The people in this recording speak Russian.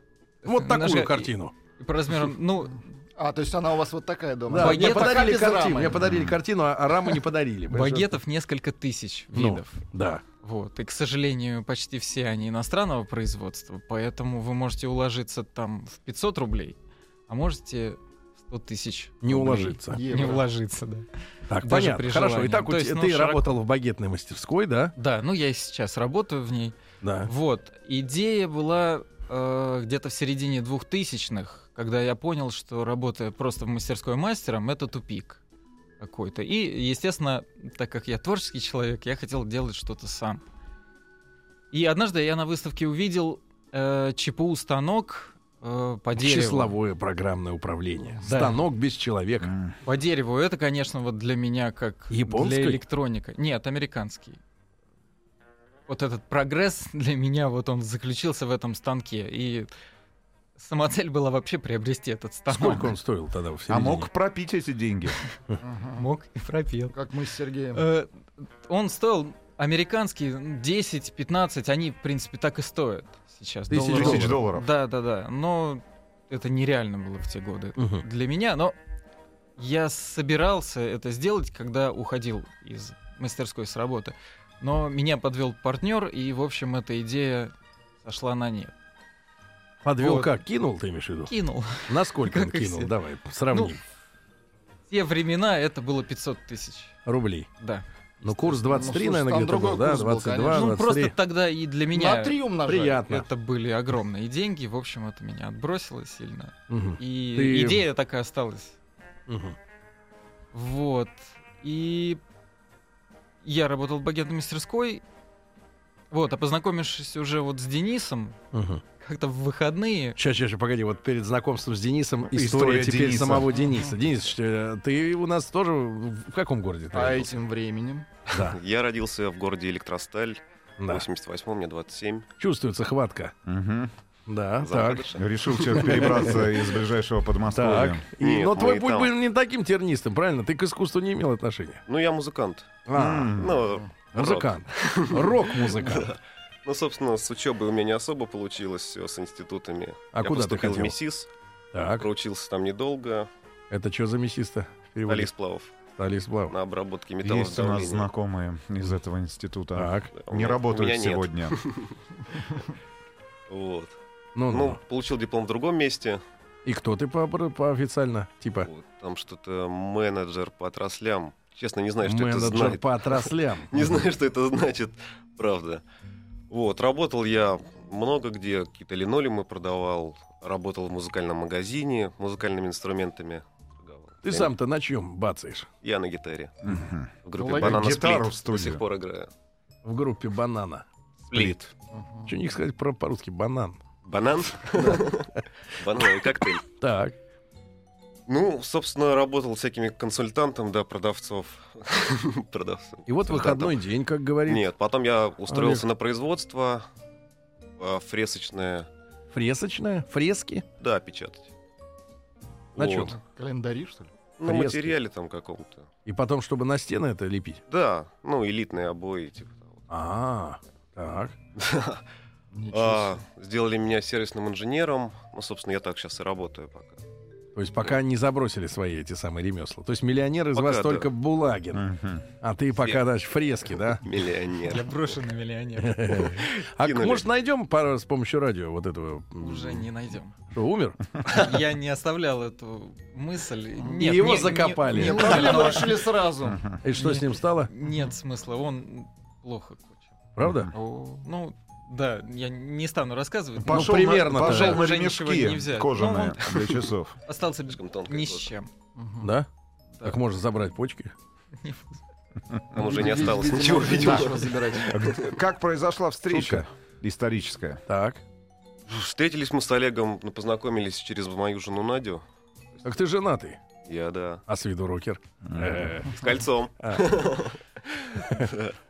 вот такую Нажми- картину. и- и По размерам, ну, А, то есть она у вас вот такая дома. Да, Багет- мне подарили Пока без картину, рамы. мне подарили картину, а а рамы не подарили. понимаешь? багетов несколько тысяч Ну. видов. Да. Вот. И, к сожалению, почти все они иностранного производства, поэтому вы можете уложиться там в 500 рублей, а можете в 100 тысяч Не рублей. уложиться. Не уложиться, да. Так, Даже понятно. при Хорошо. желании. Итак, у То те- есть, ну, ты широко. работал в багетной мастерской, да? Да, ну я и сейчас работаю в ней. Да. Вот, идея была э, где-то в середине двухтысячных, когда я понял, что работая просто в мастерской мастером, это тупик какой-то. И, естественно, так как я творческий человек, я хотел делать что-то сам. И однажды я на выставке увидел э, ЧПУ станок э, по дереву. Числовое программное управление. Да. Станок без человека. М. А По дереву. Это, конечно, вот для меня как Японской? для электроника. Нет, американский. Вот этот прогресс для меня, вот он заключился в этом станке. И самоцель была вообще приобрести этот станок. Сколько он стоил тогда в А середине? мог пропить эти деньги? Мог и пропел. Как мы с Сергеем. Э, Он стоил американский 10-15, они, в принципе, так и стоят сейчас. Тысяч долларов. Тысяч долларов. Да, да, да. Но это нереально было в те годы. Мгм. для меня, но я собирался это сделать, когда уходил из мастерской с работы. Но меня подвел партнер, и, в общем, эта идея сошла на нет. Подвел Вот. как? Кинул, ты имеешь в виду? Кинул. Насколько он Как и кинул? все. Давай, сравним. В те времена это было 500 тысяч. Рублей. Да. Ну, курс 23, Ну, слушай, наверное, там где-то был, другой да? курс был, 22, конечно. ну, просто 23. тогда и для На меня три умножаем. Приятно. это были огромные деньги. В общем, это меня отбросило сильно. Мгм. И Ты- идея такая осталась. Мгм. Вот. И я работал в багетной мастерской. Вот, а познакомившись уже вот с Денисом, Мгм. как-то в выходные... Сейчас, сейчас, погоди, вот перед знакомством с Денисом история, История теперь Дениса. самого Дениса. Денис, э, ты у нас тоже в в каком городе? ты А родился? этим временем? Я родился в городе Электросталь. В Да. 88-м, мне 27. Чувствуется хватка. Мгм. Да, так. Загадочно. Решил сейчас перебраться из ближайшего Так. Подмосковья. И- Нет, но мы твой и путь там. был не таким тернистым, правильно? Ты к искусству не имел отношения. Ну, я музыкант. А, М. Ну, музыкант. Рок-музыкант. ну, собственно, с учебой у меня не особо получилось, всё, с институтами. А я куда ты поступил в хотел? А МИСИС, Так, проучился там недолго, это что за мясисто? в переводе? Алис Плавов, Алис Блау. на обработке Есть у нас металлов. знакомые из этого института. Так, Не работают сегодня. Вот. ну, Ну, ну. получил диплом в другом месте. И кто ты по, по официально? Типа Вот, там что-то менеджер по отраслям. Честно, не знаю, что это менеджер значит. по отраслям. Не знаю, что это значит, правда. Вот, работал я много где, какие-то линолеумы продавал, работал в музыкальном магазине, музыкальными инструментами. торговал. Ты Я- сам-то на чем бацаешь? Я на гитаре. Мгм. В группе Лови «Банана гитару Сплит» в до студию. сих пор играю. В группе банана. Сплит. Мгм. Что не сказать про по-русски банан? Банан? Банановый коктейль. Так. Ну, собственно, работал всякими консультантом, да, продавцов. Продавцом. И вот Консультантом. выходной день, как говорит. А, Нет, потом я устроился на производство а, фресочное, Фресочная, фрески. да, печатать. На Вот. чем? Календари, что ли? На Фрески? материале там каком-то. И потом, чтобы на стены это лепить. Да, ну, элитные обои, типа того. А, так. Ничего А, себе. сделали меня сервисным инженером. Ну, собственно, я так сейчас и работаю пока. То есть пока не забросили свои эти самые ремесла. То есть миллионер из Пока вас да. только Булагин. Мгм. А ты пока, значит, фрески, да? Я Миллионер. брошенный миллионер. А Кинули. может найдем пару с помощью радио вот этого? м, Уже не найдем. Что, умер? Я не оставлял эту мысль. Нет, его не- не- закопали. не- Нет, Проблему решили сразу. Мгм. И что с ним стало? Нет смысла, он плохо кончил. Правда? Ну, да, я не стану рассказывать. но Пошел примерно на, так. пошел на Уже ничего не ремешки взять. кожаные Ну, для часов. остался Слишком тонкая ни с кожа. чем. Мгм. Да? Да. Так можно забрать почки? Не- Там уже не Видимо, осталось видимо, ничего, видимо. нечего забирать. Как произошла встреча историческая? Так. Встретились мы с Олегом, ну, познакомились через мою жену Надю. Так ты женатый, Я, да. а с виду рокер. Э, С кольцом. А.